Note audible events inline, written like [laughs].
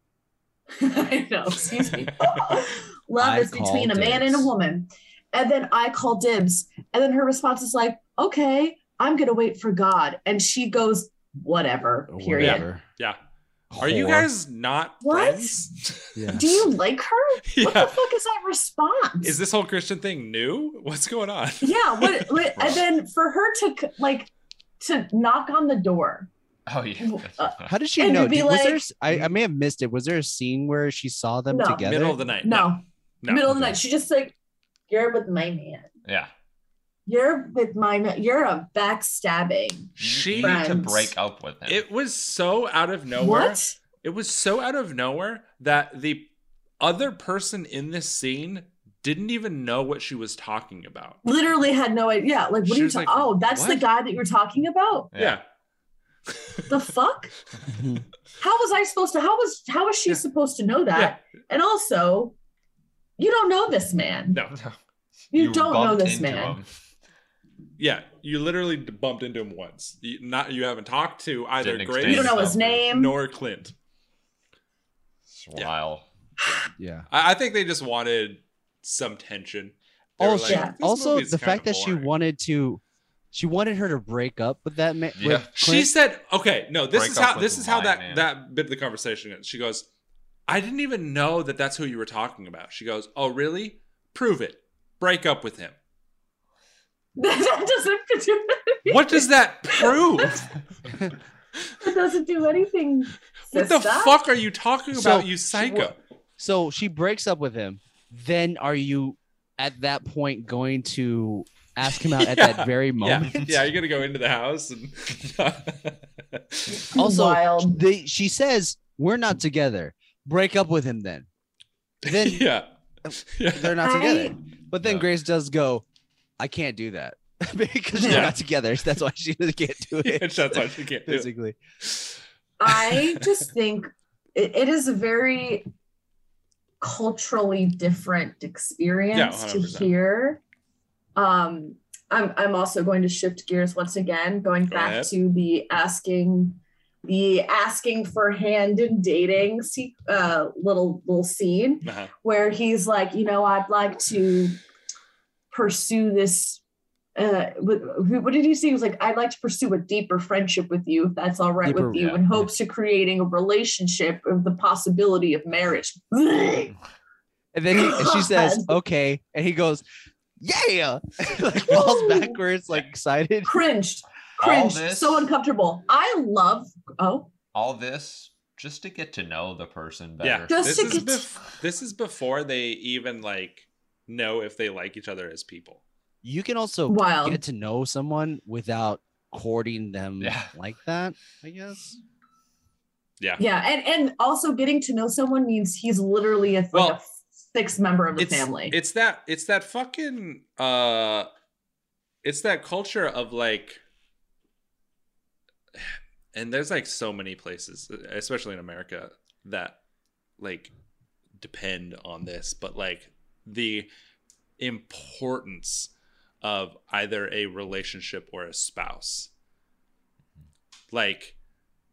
I know. Excuse me. Love I is between a call man and a dibs. woman. And then I call dibs. And then her response is like, okay, I'm going to wait for God. And she goes, whatever, period. Whatever. Yeah. Are you Whore. guys not What? friends? Yeah. Do you like her? What [laughs] the yeah. fuck is that response? Is this whole Christian thing new? What's going on? yeah. What, what? And then for her to c- like to knock on the door. [laughs] Oh yeah. How did she And know? it'd be Did- was like- there, s- I, I may have missed it. Was there a scene where she saw them No. together? Middle of the night. No, No. middle of the night. She just like, you're with my man. [laughs] yeah. You're with my man. You're a backstabbing. She. You need to Friends. break up with him. It was so out of nowhere. What? It was so out of nowhere that the other person in this scene didn't even know what she was talking about. Literally had no idea. Yeah, Like, what She are you was talking? like, oh, that's the what? guy that you're talking about. Yeah. The fuck? how was I supposed to? How was how was she Yeah. supposed to know that? And also, you don't know this man. No. [laughs] you, don't know bumped this into man. him. Yeah. You literally bumped into him once. You, not you haven't talked to either Didn't Grace You don't know his Yourself. name. nor Clint. It's wild. [laughs] Yeah. I, I think they just wanted some tension. They were Also, like, Yeah. "This also movie's the kinda fact that she boring." wanted to, she wanted her to break up with that man. Yeah. She said, "Okay, no. This Break is up how with this is how my that man. that bit of the conversation is." She goes, "I didn't even know that that's who you were talking about." She goes, "Oh, really? Prove it. Break up with him." [laughs] that doesn't [laughs] do What does [laughs] that prove? that doesn't do anything. what the sister. fuck are you talking So, about, you she psycho? wa- So she breaks up with him. Then are you at that point going to ask him out [laughs] at Yeah. that very Yeah, moment? yeah. You're gonna go into the house and Also, Wild. Um, They, she says we're not together. Break up with him then. Then [laughs] yeah, [laughs] yeah. they're not I- together. But then Yeah. Grace does go, I can't do that [laughs] because they're Yeah. not together. That's why she can't [laughs] do it. That's why she can't do it. Basically, I just think it, it is a very culturally different experience to 100%. hear. Um, I'm I'm also going to shift gears once again, going Go back ahead. to the asking the asking for hand in dating se- uh, little little scene Uh-huh. where he's like, you know, I'd like to pursue this. Uh, what, what did he say? He was like, I'd like to pursue a deeper friendship with you, if that's all right Deeper- with you, yeah. in hopes of creating a relationship of the possibility of marriage. [laughs] and then he, and she says, God. "Okay," and he goes, "Yeah!" [laughs] like falls Woo. backwards, like excited. Cringed, All cringed, this- so uncomfortable. I love. Oh, All this just to get to know the person Yeah, better. Just this, to is get- bef- this is before they even like know if they like each other as people. You can also Wild. Oh, get to know someone without courting them Yeah. like that. I guess. Yeah, yeah, and and also getting to know someone means he's literally a, like Well, a sixth member of the it's family. it's that it's that fucking uh, it's that culture of like, [sighs] and there's like so many places, especially in America, that like depend on this, but like the importance of either a relationship or a spouse. Like